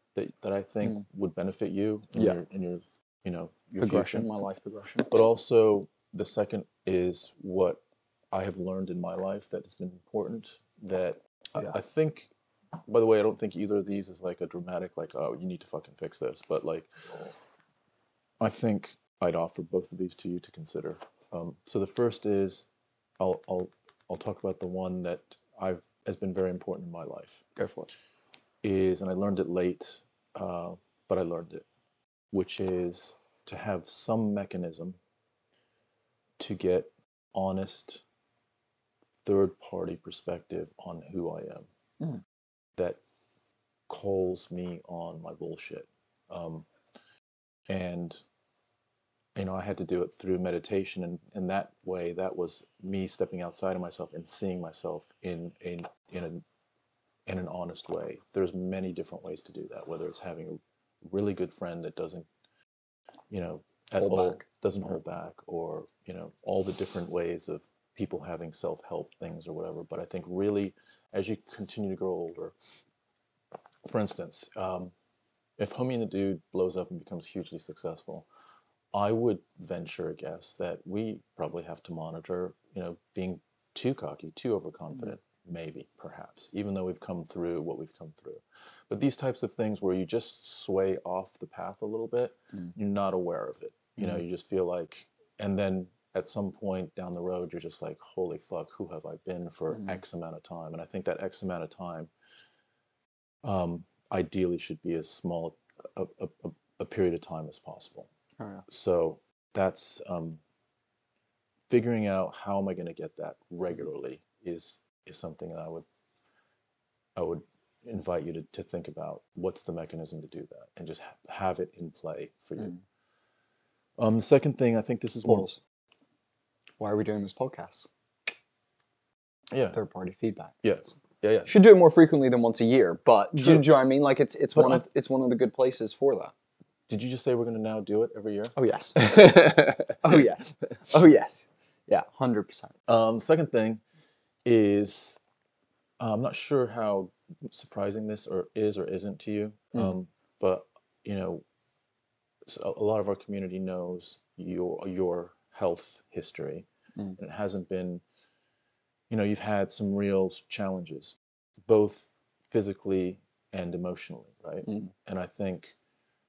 that that I think Mm. would benefit you in Yeah. your in your you know your progression, future. my life progression. But also the second is what I have learned in my life that has been important. That I- Yeah. I, think. By the way, I don't think either of these is like a dramatic like oh you need to fucking fix this. But like, I think I'd offer both of these to you to consider. Um, so the first is, I'll I'll I'll talk about the one that I've has been very important in my life Go for it. is, and I learned it late, uh, but I learned it, which is to have some mechanism to get honest third party perspective on who I am Mm. that calls me on my bullshit Um, and you know, I had to do it through meditation, and in that way, that was me stepping outside of myself and seeing myself in in in a in an honest way. There's many different ways to do that. Whether it's having a really good friend that doesn't, you know, at Hold all back. doesn't hold back, or you know, all the different ways of people having self-help things or whatever. But I think really, as you continue to grow older, for instance, um, if Homie and the Dude blows up and becomes hugely successful, I would venture a guess that we probably have to monitor, you know, being too cocky, too overconfident, maybe, perhaps, even though we've come through what we've come through. But these types of things where you just sway off the path a little bit, Mm. you're not aware of it. You know, you just feel like, and then at some point down the road, you're just like, holy fuck, who have I been for Mhm. X amount of time? And I think that X amount of time um, ideally should be as small a, a, a, period of time as possible. Oh, yeah. So that's um, figuring out how am I going to get that regularly is is something that I would I would invite you to, to think about. What's the mechanism to do that, and just ha- have it in play for you. Mm. Um, the second thing, I think this is more Why are we doing this podcast? yeah Third party feedback. yes yeah yeah yeah. Should do it more frequently than once a year, but do, do you know what I mean? Like it's it's But one of it's one of the good places for that. Did you just say we're going to now do it every year? Oh yes. oh yes. Oh yes. Yeah, hundred percent. Um, second thing is uh, I'm not sure how surprising this or is or isn't to you, Mm. um, but you know, a lot of our community knows your your health history, Mm. and it hasn't been. You know, you've had some real challenges, both physically and emotionally, right? Mm. And I think